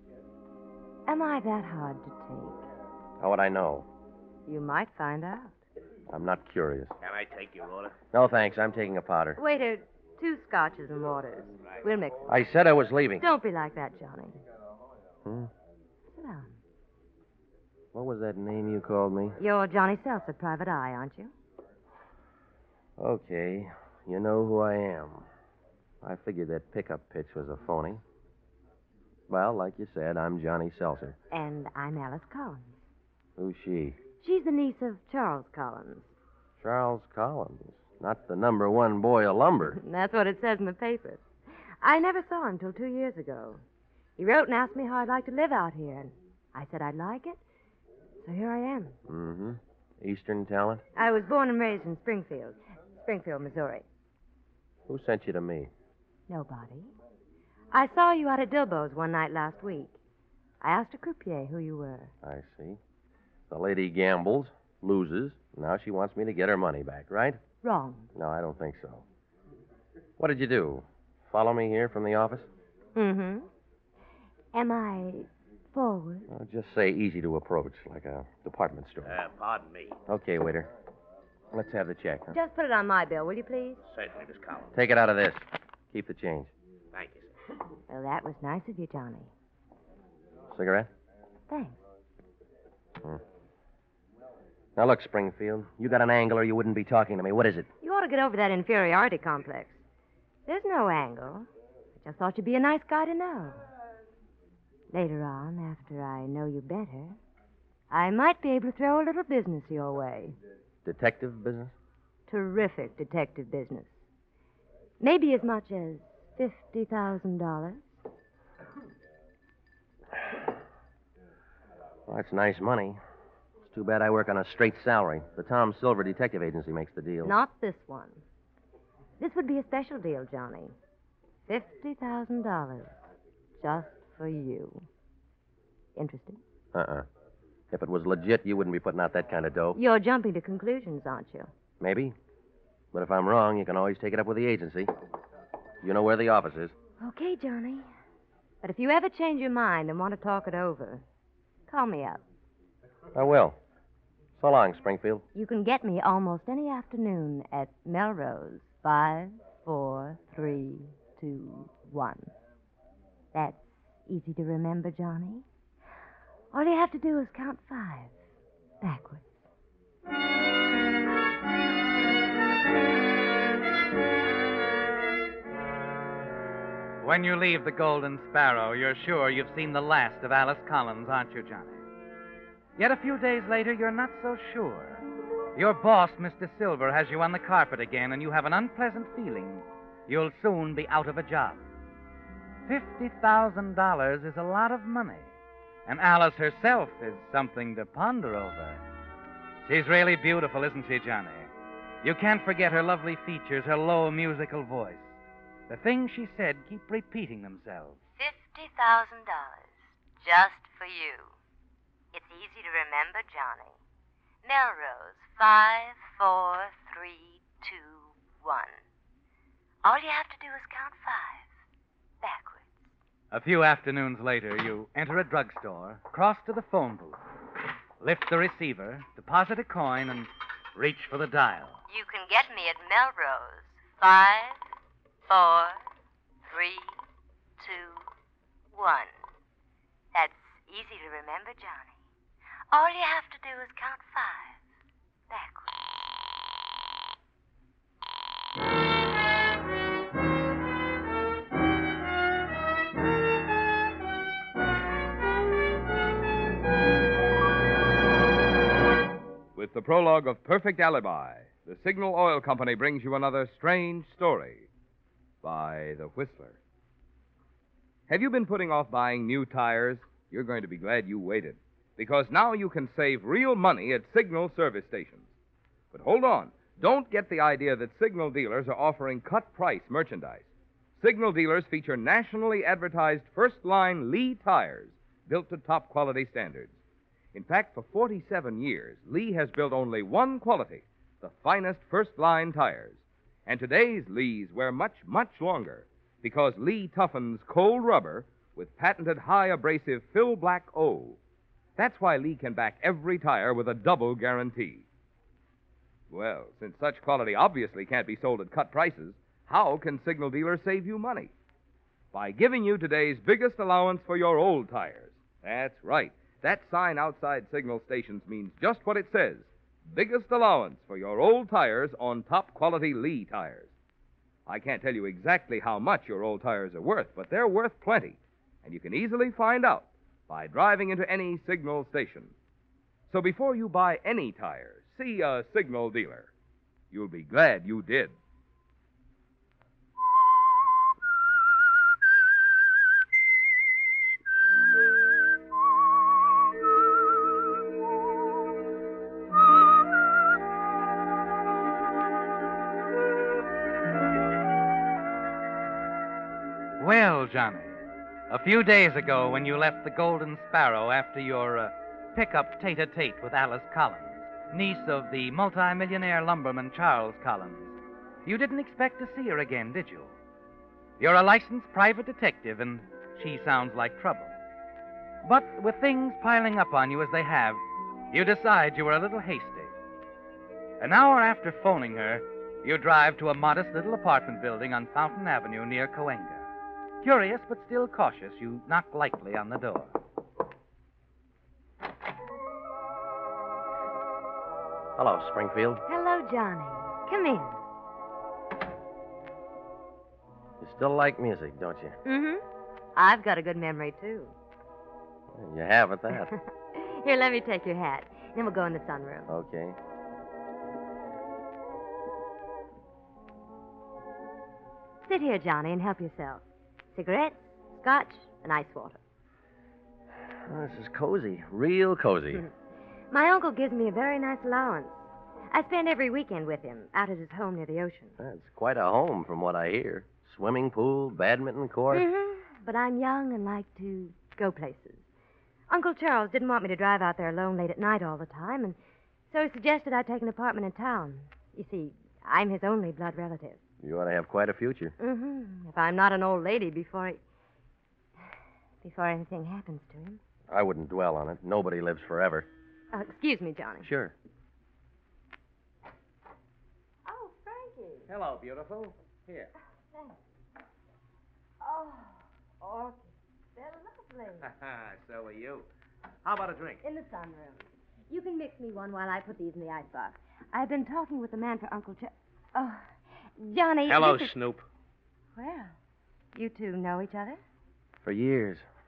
Am I that hard to take? How would I know? You might find out. I'm not curious. Can I take your order? No, thanks. I'm taking a powder. Waiter, two scotches and waters. We'll mix it. I said I was leaving. Don't be like that, Johnny. Hmm? Sit down. What was that name you called me? You're Johnny Seltzer, private eye, aren't you? Okay. You know who I am. I figured that pickup pitch was a phony. Well, like you said, I'm Johnny Seltzer. And I'm Alice Collins. Who's she? She's the niece of Charles Collins. Charles Collins. Not the number one boy of lumber. That's what it says in the papers. I never saw him till two years ago. He wrote and asked me how I'd like to live out here, and I said I'd like it. So here I am. Mm-hmm. Eastern talent? I was born and raised in Springfield, Springfield, Missouri. Who sent you to me? Nobody. I saw you out at Dilbo's one night last week. I asked a croupier who you were. I see. The lady gambles, loses. Now she wants me to get her money back, right? Wrong. No, I don't think so. What did you do? Follow me here from the office? Mm-hmm. Am I forward? Oh, just say easy to approach, like a department store. Uh, pardon me. Okay, waiter. Let's have the check. Huh? Just put it on my bill, will you please? Certainly, Miss Collins. Take it out of this. Keep the change. Thank you, sir. Well, that was nice of you, Johnny. Cigarette? Thanks. Now look, Springfield. You got an angle, or you wouldn't be talking to me. What is it? You ought to get over that inferiority complex. There's no angle. I just thought you'd be a nice guy to know. Later on, after I know you better, I might be able to throw a little business your way. Detective business? Terrific detective business. Maybe as much as $50,000. Well, that's nice money. Too bad I work on a straight salary. The Tom Silver Detective Agency makes the deal. Not this one. This would be a special deal, Johnny. $50,000. Just for you. Interested? Uh-uh. If it was legit, you wouldn't be putting out that kind of dough. You're jumping to conclusions, aren't you? Maybe. But if I'm wrong, you can always take it up with the agency. You know where the office is. Okay, Johnny. But if you ever change your mind and want to talk it over, call me up. I will. So long, Springfield. You can get me almost any afternoon at Melrose. Five, four, three, two, one. That's easy to remember, Johnny. All you have to do is count five backwards. When you leave the Golden Sparrow, you're sure you've seen the last of Alice Collins, aren't you, Johnny? Yet a few days later, you're not so sure. Your boss, Mr. Silver, has you on the carpet again, and you have an unpleasant feeling you'll soon be out of a job. $50,000 is a lot of money, and Alice herself is something to ponder over. She's really beautiful, isn't she, Johnny? You can't forget her lovely features, her low musical voice. The things she said keep repeating themselves. Fifty thousand dollars. Just for you. It's easy to remember, Johnny. Melrose, five, four, three, two, one. All you have to do is count five. Backwards. A few afternoons later, you enter a drugstore, cross to the phone booth, lift the receiver, deposit a coin, and reach for the dial. You can get me at Melrose. Five, four, three, two, one. That's easy to remember, Johnny. All you have to do is count five. Backwards. With the prologue of Perfect Alibi, the Signal Oil Company brings you another strange story by The Whistler. Have you been putting off buying new tires? You're going to be glad you waited, because now you can save real money at Signal service stations. But hold on. Don't get the idea that Signal dealers are offering cut price merchandise. Signal dealers feature nationally advertised first line Lee tires built to top quality standards. In fact, for 47 years, Lee has built only one quality the finest first line tires. And today's Lees wear much, much longer because Lee toughens cold rubber with patented high abrasive Philblack O. That's why Lee can back every tire with a double guarantee. Well, since such quality obviously can't be sold at cut prices, how can Signal dealers save you money? By giving you today's biggest allowance for your old tires. That's right. That sign outside Signal stations means just what it says biggest allowance for your old tires on top quality Lee tires. I can't tell you exactly how much your old tires are worth, but they're worth plenty. and you can easily find out by driving into any signal station. So before you buy any tires, see a signal dealer. You'll be glad you did. Well, Johnny, a few days ago when you left the Golden Sparrow after your uh, pickup tete a tete with Alice Collins, niece of the multimillionaire lumberman Charles Collins, you didn't expect to see her again, did you? You're a licensed private detective, and she sounds like trouble. But with things piling up on you as they have, you decide you were a little hasty. An hour after phoning her, you drive to a modest little apartment building on Fountain Avenue near Cahuenga. Curious but still cautious, you knock lightly on the door. Hello, Springfield. Hello, Johnny. Come in. You still like music, don't you? Mm-hmm. I've got a good memory, too. You have at that. Here, let me take your hat. Then we'll go in the sunroom. okay. Sit here, Johnny, and help yourself. Cigarettes, scotch, and ice water. Oh, this is cozy. Real cozy. Mhm. My uncle gives me a very nice allowance. I spend every weekend with him out at his home near the ocean. That's quite a home from what I hear. Swimming pool, badminton court. Mm-hmm. But I'm young and like to go places. Uncle Charles didn't want me to drive out there alone late at night all the time, and so he suggested I take an apartment in town. You see, I'm his only blood relative. You ought to have quite a future. Mm-hmm. If I'm not an old lady before he... before anything happens to him. I wouldn't dwell on it. Nobody lives forever. Uh, excuse me, Johnny. Sure. Oh, Frankie. Hello, beautiful. Here. Thanks. Oh, orchids. They're lovely. so are you. How about a drink? In the sunroom. You can mix me one while I put these in the icebox. I've been talking with the man for Uncle Ch- Oh, Johnny. Hello, this is- Snoop. Well, you two know each other? For years.